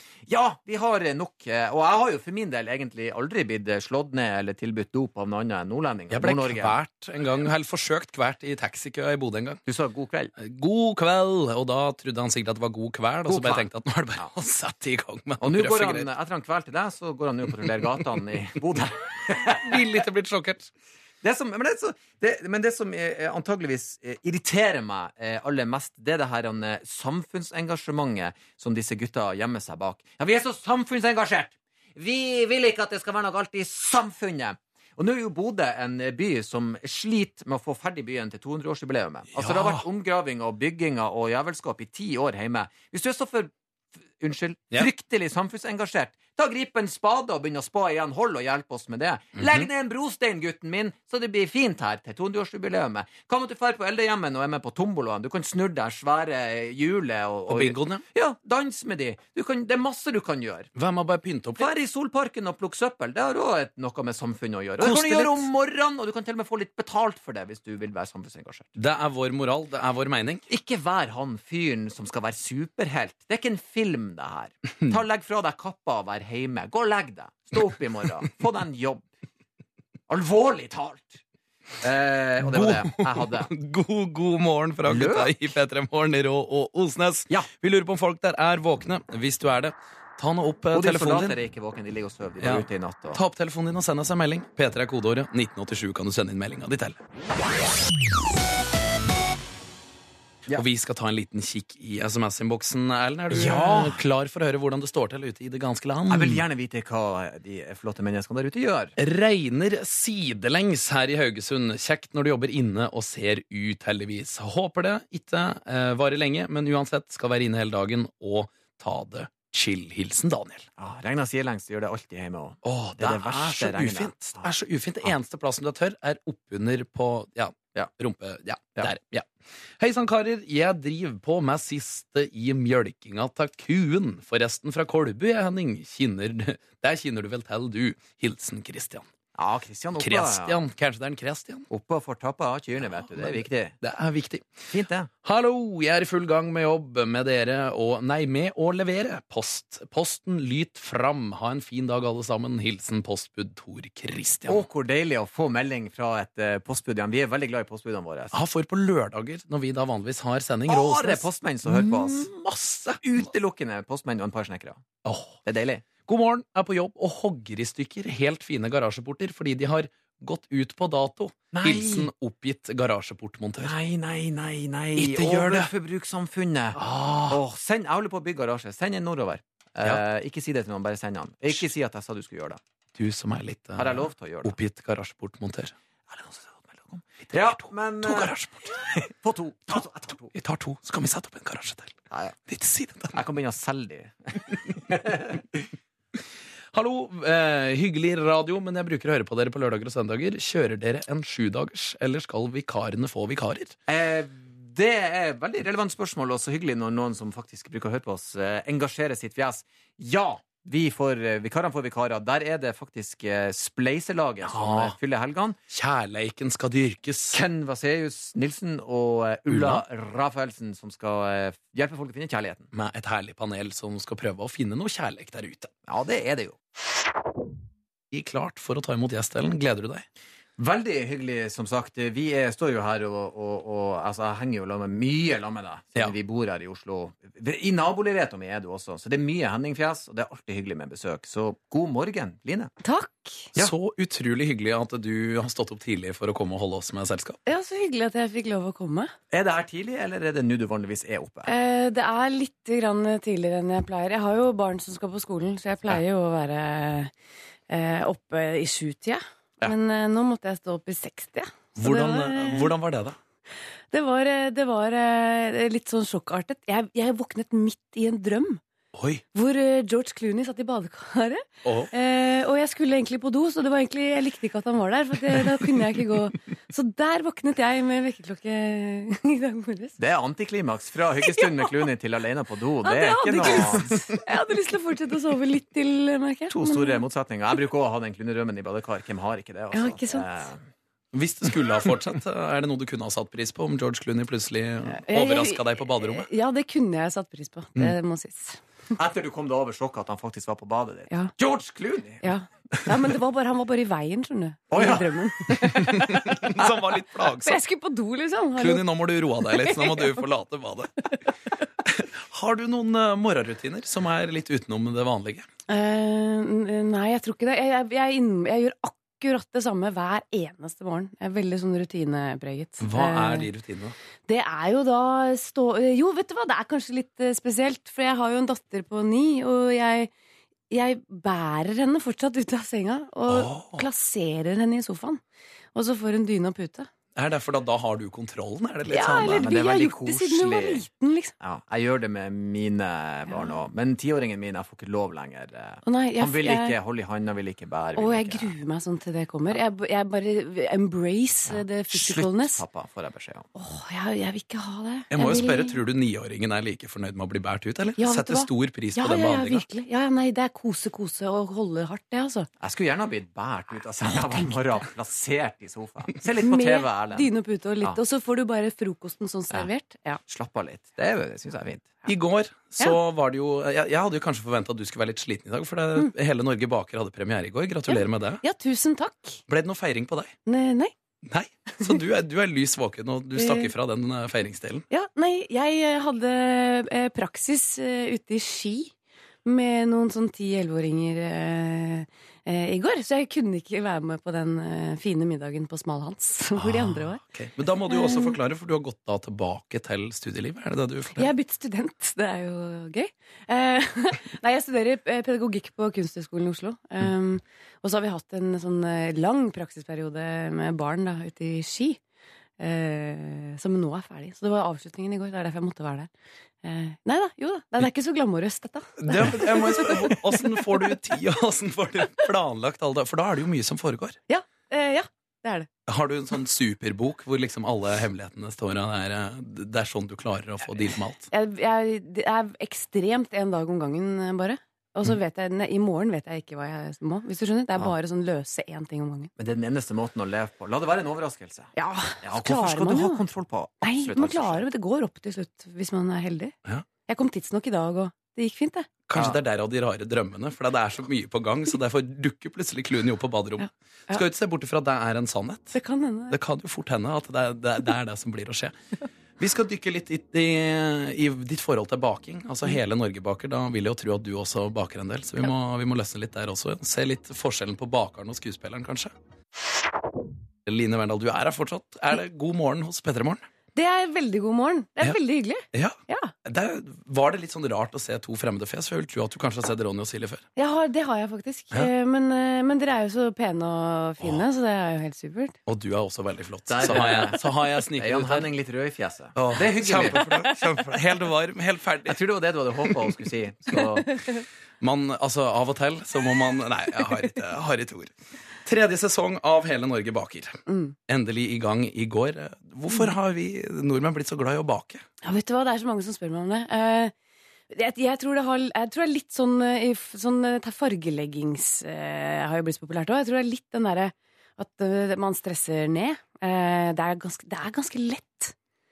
Ja, vi har eh, nok. eh, Og jeg har jo for min del egentlig aldri blitt eh, slått ned eller tilbudt dop av noe annet enn nordlendinger. Jeg ble Nord-Norge. kvært en gang, eller forsøkt kvært i taxikøa i Bodø en gang. Du sa god kveld. God kveld! Og da trodde han sikkert at det var god kveld, og så God bare kveld. tenkte jeg at nå er det bare å sette i gang med Og nå andre går han, greier. etter han kveld til deg, så går han nå og patruljerer gatene i Bodø. Ville ikke blitt sjokkert. Det som, men, det, så, det, men det som eh, antageligvis eh, irriterer meg eh, aller mest, det er det her eh, samfunnsengasjementet som disse gutta gjemmer seg bak. Ja, vi er så samfunnsengasjert! Vi vil ikke at det skal være noe galt i samfunnet! Og nå er jo Bodø en eh, by som sliter med å få ferdig byen til 200-årsjubileet. Altså, Det har Ja. vært omgraving og bygginger og jævelskap i ti år hjemme. Hvis du er så for Unnskyld. Ja. Fryktelig samfunnsengasjert. Da griper en spade og begynner å spa igjen. Hold og hjelp oss med det. Legg ned en brostein, gutten min, så det blir fint her til 200-årsjubileet. Hva om at du drar på Eldehjemmen og er med på tombolaen? Du kan snurre deg svære hjulet og, Og bingoen, Ja, ja. dans med de. Du kan, det er masse du kan gjøre. Hvem har bare pynta opp litt? Vær i solparken og plukk søppel. Det har òg noe med samfunnet å gjøre. Og Kos det kan du deg gjøre litt. om morgenen, og du kan til og med få litt betalt for det hvis du vil være samfunnsengasjert. Det er vår moral, det er vår mening. Ikke vær han fyren som skal være superhelt. Det er ikke en film, det her. Ta og Legg fra deg kappa og vær hjemme. Gå og legg deg. Stå opp i morgen. Få deg en jobb. Alvorlig talt. Eh, og det var det jeg hadde. God, god morgen fra Løk. gutta i P3 Morgen, Rå og Osnes. Ja. Vi lurer på om folk der er våkne. Hvis du er det, ta nå opp eh, Og de telefonen soldater din. er ikke våkne. De ligger og sover. De Ja. var ute i natt. Og... Ta opp telefonen din og send oss en melding. P3 er kodeåret. 1987 kan du sende inn meldinga di til. Ja. Og vi skal ta en liten kikk i SMS-innboksen, Erlend. Er du Ja. eh, klar for å høre hvordan det står til ute i det ganske land? Jeg vil gjerne vite hva de flotte menneskene der ute gjør. Regner sidelengs her i Haugesund. Kjekt når du jobber inne og ser ut, heldigvis. Håper det ikke eh, varer lenge, men uansett skal være inne hele dagen og ta det chill. Hilsen Daniel. Ah, Regna sidelengs de gjør det alltid hjemme òg. Å, det, Det er er, det verste så regnet. ufint. Det er så ufint. Det eneste plassen du er tørr, er oppunder på ja, Ja. rumpe... Ja, Ja. der. Ja. Hei sann, karer. Jeg driver på med siste i mjølkinga ta kuen. Forresten fra Kolbu, jeg, Henning. Kinner, der kinner du vel til, du. Hilsen Christian. Ja, Kristian oppe, ja. Christian. Kanskje det er en Christian? oppe og får tappa av kyrne, vet du. Det er viktig. Det er viktig. Fint, det. Hallo, jeg er i full gang med jobb med dere og Nei, med å levere post. Posten lyt fram. Ha en fin dag, alle sammen. Hilsen postbud Tor Christian. Å, hvor deilig å få melding fra et eh, postbud igjen. Vi er veldig glad i postbudene våre. Ja, for på lørdager, når vi da vanligvis har sending Bare postmenn som hører på oss. Masse! Utelukkende postmenn og et par snekkere. Åh. Det er deilig. God morgen, er på jobb og hogger i stykker helt fine garasjeporter fordi de har gått ut på dato. Nei. Hilsen oppgitt garasjeportmontør. Nei, nei, nei, nei. Ikke gjør det. Overforbrukssamfunnet. Ah. Åh, send, jeg holder på å bygge garasje. Send en nordover. Eh, Ja. ikke si det til noen, bare send han. Ikke si at jeg sa du skulle gjøre det. Du som er litt eh, Har jeg lov til å gjøre det? oppgitt garasjeportmontør. Er det noen som har fått melding om? Ja, to. men To eh, garasjeporter. På to. Ta to. Jeg tar to. Vi tar to, så kan vi sette opp en garasje til. Ja, ja. Ikke si det til Jeg kan begynne å selge de. Hallo, eh, hyggelig radio, men jeg bruker å høre på dere på lørdager og søndager. Kjører dere en sjudagers, eller skal vikarene få vikarer? Eh, det er et veldig relevant spørsmål, og så hyggelig når noen som faktisk bruker å høre på oss, eh, engasjerer sitt fjes. Ja! Vi får, eh, vikarene får vikarer. Der er det faktisk eh, spleiselaget som Ja. eh, fyller helgene. Kjærleiken skal dyrkes. Ken Vaseus Nilsen og eh, Ulla Rafaelsen som skal eh, hjelpe folk å finne kjærligheten. Med et herlig panel som skal prøve å finne noe kjærleik der ute. Ja, det er det jo. Vi er klart for å ta imot gjest, Ellen. Gleder du deg? Veldig hyggelig, som sagt. Vi er, står jo her, og, og, og altså, jeg henger jo la med mye la med deg, siden Ja. vi bor her i Oslo. I naboligheten min er du også, så det er mye Henning-fjes, og det er alltid hyggelig med besøk. Så god morgen, Line. Takk. Ja. Så utrolig hyggelig at du har stått opp tidlig for å komme og holde oss med selskap. Ja, Så hyggelig at jeg fikk lov å komme. Er det her tidlig, eller er det nå du vanligvis er oppe? Eh, det er litt grann tidligere enn jeg pleier. Jeg har jo barn som skal på skolen, så jeg pleier jo å være eh, oppe i sjutida. Ja. Men eh, nå måtte jeg stå opp i 60. ja. Så Hvordan, det var, eh, hvordan var det, da? Det var, eh, det var eh, litt sånn sjokkartet. Jeg, jeg våknet midt i en drøm. Oi. Hvor eh, George Clooney satt i badekaret. Å. Eh, og jeg skulle egentlig på do, så det var egentlig, jeg likte ikke at han var der. For det, da kunne jeg ikke gå Så der våknet jeg med vekkerklokke i dag morges. Det er antiklimaks fra hyggestund med Clooney til alene på do. Det er Ja, ikke det hadde ikke noe Jeg hadde lyst til å fortsette å sove litt til, merker jeg. To Men- store motsetninger. Jeg bruker også å ha den Clooney-drømmen i badekar. Hvem har ikke det? Altså? Ja, ikke sant? Eh, Hvis det skulle ha fortsatt, er det noe du kunne ha satt pris på om George Clooney plutselig overraska deg på baderommet? Eh, Mm. Ja, det kunne jeg satt pris på. Det må sies. Etter du kom deg over sjokket at han faktisk var på badet ditt. Ja. George Clooney! Ja. ja, men det var bare, han var bare i veien, skjønner du. Å, ja. I drømmen. Som var litt Så plagsom. jeg skulle på do, liksom. Hallo. Clooney, nå må du roe deg litt. Nå må du forlate badet. Har du noen eh, morgenrutiner som er litt utenom det vanlige? Eh, n- nei, jeg tror ikke det. Jeg, jeg, jeg, er inn- jeg gjør akkurat det samme hver eneste morgen. Jeg er veldig sånn rutinepreget. Hva Eh, er de rutinene? Det er jo da stå... Jo, vet du hva, det er kanskje litt eh, spesielt, for jeg har jo en datter på ni, og jeg, jeg bærer henne fortsatt ut av senga og Åh. plasserer henne i sofaen. Og så får hun dyne og pute. Er det fordi da har du kontrollen? Er det litt Ja, sånn, men eller eh, det vi er har veldig gjort det siden hun var koselig. liten, liksom. Ja, jeg gjør det med mine barn òg. Men tiåringen min, jeg får ikke lov lenger. Eh, Å, nei, jeg, Han vil jeg- ikke holde i handa, vil ikke bære. Å, vil jeg ikke- gruer meg sånn til det kommer. Jeg, b- jeg bare embrace eh, the physicalness. Slutt, pappa, får jeg beskjed om. Åh, jeg, jeg vil ikke ha det. Jeg må jo vil- spørre, Tror du niåringen er like fornøyd med å bli båret ut? eller? Ja, vet du Setter hva? stor pris på ja, den ja, ja, behandlinga? virkelig. Ja, ja, nei, det er kose, kose og holde hardt, det, altså. Jeg skulle gjerne ha blitt båret ut av senga hver morgen, plassert i sofaen. Se litt på TV, Med Erlend. dyne og pute og litt, Ja. og så får du bare frokosten sånn servert. Ja. Slapp av litt. Det er- det syns jeg er fint. I går så var det jo Jeg, jeg hadde jo kanskje forventa at du skulle være litt sliten i dag, for det, Hele Norge Baker hadde premiere i går. Gratulerer med det. Mm. ja, tusen takk. Ble det noe feiring på deg? Nei, nei. Nei. Så du er, du er lys våken, og du stakk ifra den eh, feiringsdelen. Ja, nei, jeg eh, hadde eh, praksis eh, ute i Ski med noen sånn 10-11-åringer eh, eh, i går, så jeg kunne ikke være med på den eh, fine middagen på Smalhans, hvor de andre Eh. var. Ah, ok. Men da må du jo også forklare, for du har gått da tilbake til studielivet? Er det det du Jeg forteller? er blitt student, det er jo gøy. Eh, nei, jeg studerer eh, pedagogikk på Kunsthøgskolen i Oslo. Um, og så har vi hatt en sånn eh, lang praksisperiode med barn da, ute i Ski. eh, som nå er ferdig. Så det var avslutningen i går. Det er derfor jeg måtte være der. Eh, nei da, jo da. Nei, det er ikke så glamorøst, dette. Det, jeg må jo spørre, hvor- Åssen får du tid, og åssen får du planlagt alle det? For da er det jo mye som foregår. Eh, ja, det er det. Har du en sånn superbok hvor liksom alle hemmelighetene står, og det er, eh, det er sånn du klarer å få deal med alt? Jeg, jeg, det er ekstremt en dag om gangen, eh, bare. Og så vet jeg, nei, I morgen vet jeg ikke hva jeg må. hvis du skjønner. Det er Mm. Ja. bare sånn løse én ting om gangen. Men det er den eneste måten å leve på. La det være en overraskelse. Ja, Ja, så hvorfor skal klarer du man ha jo. kontroll på Nei, absolutt alt man som skjer? klarer det. Det går opp til slutt, hvis man er heldig. Ja. Jeg kom tidsnok i dag, og det gikk fint, det. Kanskje Ja. det er derav de rare drømmene, for det er så mye på gang, så derfor dukker plutselig Clooney opp på baderommet. Ja. Skal jo ikke se bort ifra at det er en sannhet. Det kan hende. Det kan jo fort hende at det er det, er- det, er det som blir å skje. Vi skal dykke litt i, i, i ditt forhold til baking. Altså hele Norge baker. Da vil jeg jo tro at du også baker en del, så vi må, vi må løsne litt der også. Se litt forskjellen på bakeren og skuespilleren, kanskje. Line Verndal, du er her fortsatt. Er det god morgen hos P3 Morgen? Det er veldig god morgen. Det er Ja. veldig hyggelig. Ja. Ja. Det, var det litt sånn rart å se to fremmede fjes? For jeg vil tro at du kanskje har sett Ronny og Silje før. Jeg har, det har jeg faktisk. Ja. Eh, Men, eh, men dere er jo så pene og fine, så det er jo helt supert. Og du er også veldig flott. Der. Så har jeg, så har jeg Er sniket Jan ut her. Henning litt rød i fjeset? Åh, det er hyggelig. Kjempeflott. kjempeflott. Helt varm, helt ferdig. Jeg tror det var det du hadde håpa hun skulle si. Så Man, altså, av og til så må man Nei, jeg har ikke, jeg har ikke ord. Tredje sesong av Hele Norge baker. Mm. Endelig i gang i går. Hvorfor har vi nordmenn blitt så glad i å bake? Ja, vet du hva, det er så mange som spør meg om det. Eh, Jeg, jeg, tror, det har, jeg tror det er litt sånn, eh, i f- sånn eh, ta fargeleggings eh, har jo blitt så populært òg. Jeg tror det er litt den derre at eh, man stresser ned. Eh, det, er ganske, det er ganske lett.